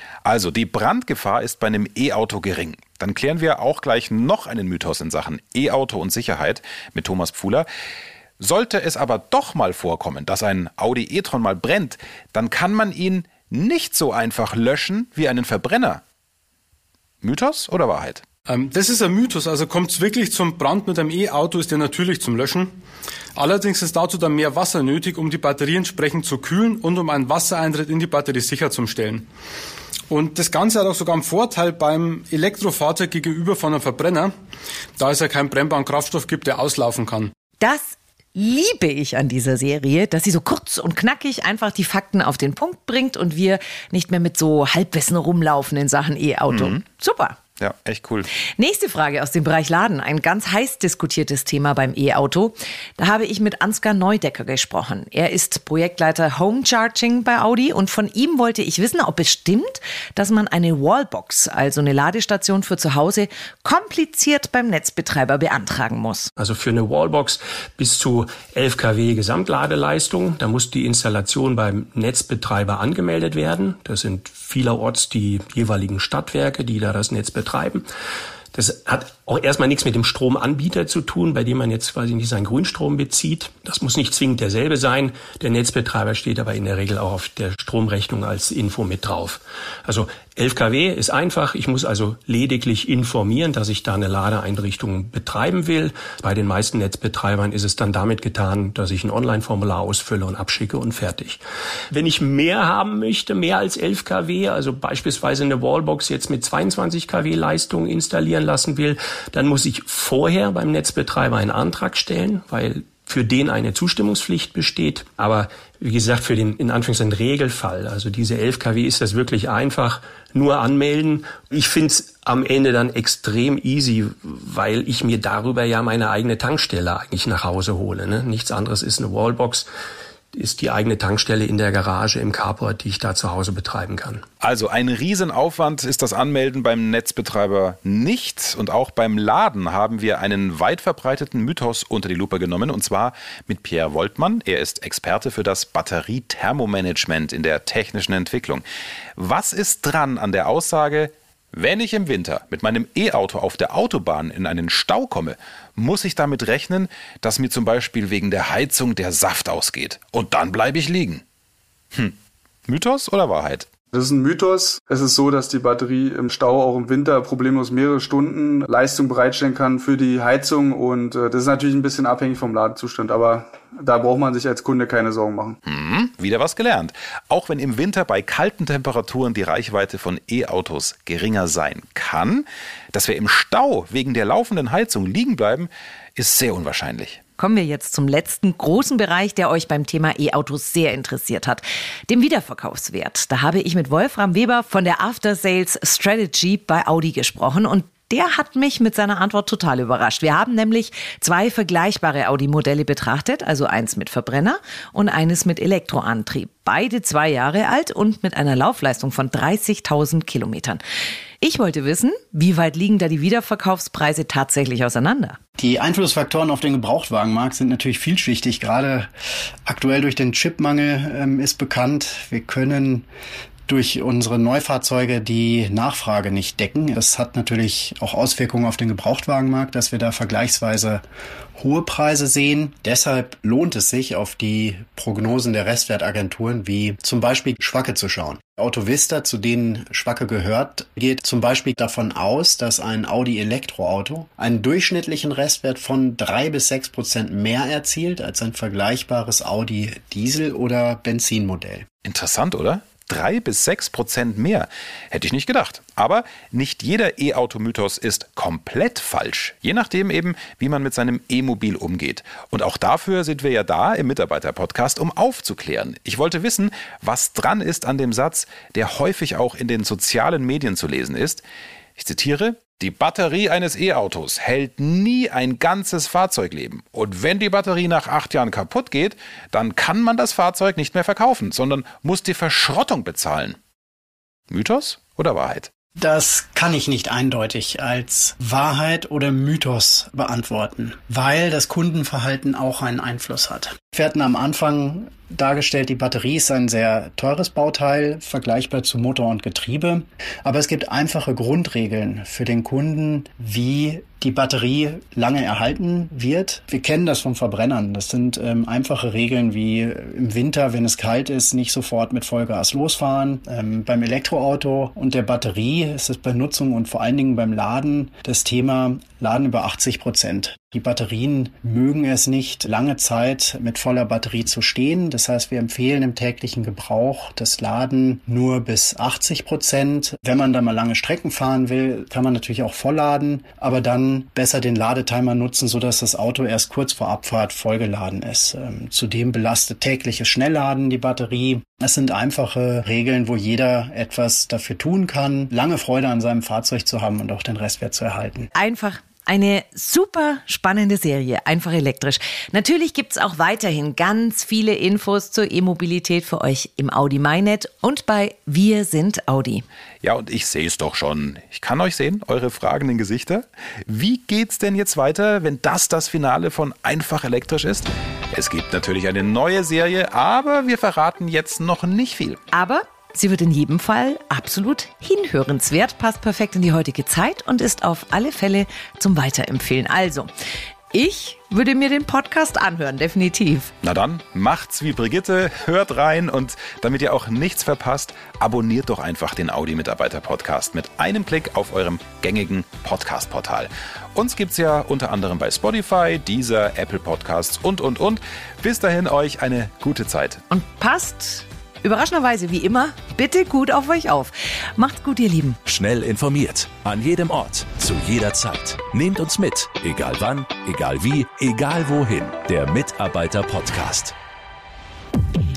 Also die Brandgefahr ist bei einem E-Auto gering. Dann klären wir auch gleich noch einen Mythos in Sachen E-Auto und Sicherheit mit Thomas Pfuhler. Sollte es aber doch mal vorkommen, dass ein Audi e-tron mal brennt, dann kann man ihn nicht so einfach löschen wie einen Verbrenner. Mythos oder Wahrheit? Ähm, das ist ein Mythos. Also kommt es wirklich zum Brand mit einem E-Auto, ist der natürlich zum Löschen. Allerdings ist dazu dann mehr Wasser nötig, um die Batterie entsprechend zu kühlen und um einen Wassereintritt in die Batterie sicherzustellen. Und das Ganze hat auch sogar einen Vorteil beim Elektrofahrzeug gegenüber von einem Verbrenner, da es ja keinen brennbaren Kraftstoff gibt, der auslaufen kann. Das liebe ich an dieser Serie, dass sie so kurz und knackig einfach die Fakten auf den Punkt bringt und wir nicht mehr mit so Halbwissen rumlaufen in Sachen E-Auto. Mhm. Super. Ja, echt cool. Nächste Frage aus dem Bereich Laden. Ein ganz heiß diskutiertes Thema beim E-Auto. Da habe ich mit Ansgar Neudecker gesprochen. Er ist Projektleiter Home Charging bei Audi und von ihm wollte ich wissen, ob es stimmt, dass man eine Wallbox, also eine Ladestation für zu Hause, kompliziert beim Netzbetreiber beantragen muss. Also für eine Wallbox bis zu 11 kW Gesamtladeleistung. Da muss die Installation beim Netzbetreiber angemeldet werden. Das sind vielerorts die jeweiligen Stadtwerke, die da das Netz betreiben betreiben. Das hat auch erstmal nichts mit dem Stromanbieter zu tun, bei dem man jetzt quasi nicht seinen Grünstrom bezieht. Das muss nicht zwingend derselbe sein. Der Netzbetreiber steht aber in der Regel auch auf der Stromrechnung als Info mit drauf. Also 11 kW ist einfach. Ich muss also lediglich informieren, dass ich da eine Ladeeinrichtung betreiben will. Bei den meisten Netzbetreibern ist es dann damit getan, dass ich ein Online-Formular ausfülle und abschicke und fertig. Wenn ich mehr haben möchte, mehr als 11 kW, also beispielsweise eine Wallbox jetzt mit 22 kW Leistung installieren lassen will, dann muss ich vorher beim Netzbetreiber einen Antrag stellen, weil für den eine Zustimmungspflicht besteht. Aber wie gesagt, für den in Anführungszeichen Regelfall, also diese 11 kW ist das wirklich einfach, nur anmelden. Ich finde es am Ende dann extrem easy, weil ich mir darüber ja meine eigene Tankstelle eigentlich nach Hause hole. Ne? Nichts anderes ist eine Wallbox ist die eigene Tankstelle in der Garage im Carport, die ich da zu Hause betreiben kann. Also ein Riesenaufwand ist das Anmelden beim Netzbetreiber nicht. Und auch beim Laden haben wir einen weit verbreiteten Mythos unter die Lupe genommen. Und zwar mit Pierre Woltmann. Er ist Experte für das Batteriethermomanagement in der technischen Entwicklung. Was ist dran an der Aussage, wenn ich im Winter mit meinem E-Auto auf der Autobahn in einen Stau komme, muss ich damit rechnen, dass mir zum Beispiel wegen der Heizung der Saft ausgeht. Und dann bleibe ich liegen. Hm. Mythos oder Wahrheit? Das ist ein Mythos. Es ist so, dass die Batterie im Stau auch im Winter problemlos mehrere Stunden Leistung bereitstellen kann für die Heizung und äh, das ist natürlich ein bisschen abhängig vom Ladezustand, aber da braucht man sich als Kunde keine Sorgen machen. Hm, wieder was gelernt. Auch wenn im Winter bei kalten Temperaturen die Reichweite von E-Autos geringer sein kann, dass wir im Stau wegen der laufenden Heizung liegen bleiben, ist sehr unwahrscheinlich. Kommen wir jetzt zum letzten großen Bereich, der euch beim Thema E-Autos sehr interessiert hat, dem Wiederverkaufswert. Da habe ich mit Wolfram Weber von der After Sales Strategy bei Audi gesprochen und der hat mich mit seiner Antwort total überrascht. Wir haben nämlich zwei vergleichbare Audi-Modelle betrachtet, also eins mit Verbrenner und eines mit Elektroantrieb. Beide zwei Jahre alt und mit einer Laufleistung von 30.000 Kilometern. Ich wollte wissen, wie weit liegen da die Wiederverkaufspreise tatsächlich auseinander? Die Einflussfaktoren auf den Gebrauchtwagenmarkt sind natürlich vielschichtig. Gerade aktuell durch den Chipmangel ähm, ist bekannt, wir können durch unsere Neufahrzeuge die Nachfrage nicht decken. Das hat natürlich auch Auswirkungen auf den Gebrauchtwagenmarkt, dass wir da vergleichsweise hohe Preise sehen. Deshalb lohnt es sich, auf die Prognosen der Restwertagenturen wie zum Beispiel Schwacke zu schauen. Autovista, zu denen Schwacke gehört, geht zum Beispiel davon aus, dass ein Audi Elektroauto einen durchschnittlichen Restwert von drei bis sechs Prozent mehr erzielt als ein vergleichbares Audi Diesel oder Benzinmodell. Interessant, oder? Drei bis sechs Prozent mehr. Hätte ich nicht gedacht. Aber nicht jeder E-Auto-Mythos ist komplett falsch. Je nachdem eben, wie man mit seinem E-Mobil umgeht. Und auch dafür sind wir ja da im Mitarbeiter-Podcast, um aufzuklären. Ich wollte wissen, was dran ist an dem Satz, der häufig auch in den sozialen Medien zu lesen ist. Ich zitiere, die Batterie eines E-Autos hält nie ein ganzes Fahrzeugleben. Und wenn die Batterie nach acht Jahren kaputt geht, dann kann man das Fahrzeug nicht mehr verkaufen, sondern muss die Verschrottung bezahlen. Mythos oder Wahrheit? Das kann ich nicht eindeutig als Wahrheit oder Mythos beantworten, weil das Kundenverhalten auch einen Einfluss hat. Wir hatten am Anfang dargestellt, die Batterie ist ein sehr teures Bauteil, vergleichbar zu Motor und Getriebe. Aber es gibt einfache Grundregeln für den Kunden, wie die Batterie lange erhalten wird. Wir kennen das von Verbrennern. Das sind ähm, einfache Regeln wie im Winter, wenn es kalt ist, nicht sofort mit Vollgas losfahren. Ähm, beim Elektroauto und der Batterie ist es bei Nutzung und vor allen Dingen beim Laden das Thema Laden über 80 Prozent. Die Batterien mögen es nicht, lange Zeit mit voller Batterie zu stehen. Das heißt, wir empfehlen im täglichen Gebrauch das Laden nur bis 80 Prozent. Wenn man da mal lange Strecken fahren will, kann man natürlich auch vollladen, aber dann besser den Ladetimer nutzen, sodass das Auto erst kurz vor Abfahrt vollgeladen ist. Ähm, zudem belastet tägliches Schnellladen die Batterie. Es sind einfache Regeln, wo jeder etwas dafür tun kann, lange Freude an seinem Fahrzeug zu haben und auch den Restwert zu erhalten. Einfach eine super spannende Serie, einfach elektrisch. Natürlich gibt's auch weiterhin ganz viele Infos zur E-Mobilität für euch im Audi MyNet und bei Wir sind Audi. Ja, und ich sehe es doch schon. Ich kann euch sehen, eure fragenden Gesichter. Wie geht's denn jetzt weiter, wenn das das Finale von Einfach elektrisch ist? Es gibt natürlich eine neue Serie, aber wir verraten jetzt noch nicht viel. Aber Sie wird in jedem Fall absolut hinhörenswert, passt perfekt in die heutige Zeit und ist auf alle Fälle zum Weiterempfehlen. Also, ich würde mir den Podcast anhören, definitiv. Na dann, macht's wie Brigitte, hört rein und damit ihr auch nichts verpasst, abonniert doch einfach den Audi-Mitarbeiter-Podcast mit einem Klick auf eurem gängigen Podcast-Portal. Uns gibt's ja unter anderem bei Spotify, Deezer, Apple Podcasts und, und, und. Bis dahin euch eine gute Zeit. Und passt Überraschenderweise, wie immer, bitte gut auf euch auf. Macht's gut, ihr Lieben. Schnell informiert. An jedem Ort. Zu jeder Zeit. Nehmt uns mit. Egal wann, egal wie, egal wohin. Der Mitarbeiter-Podcast.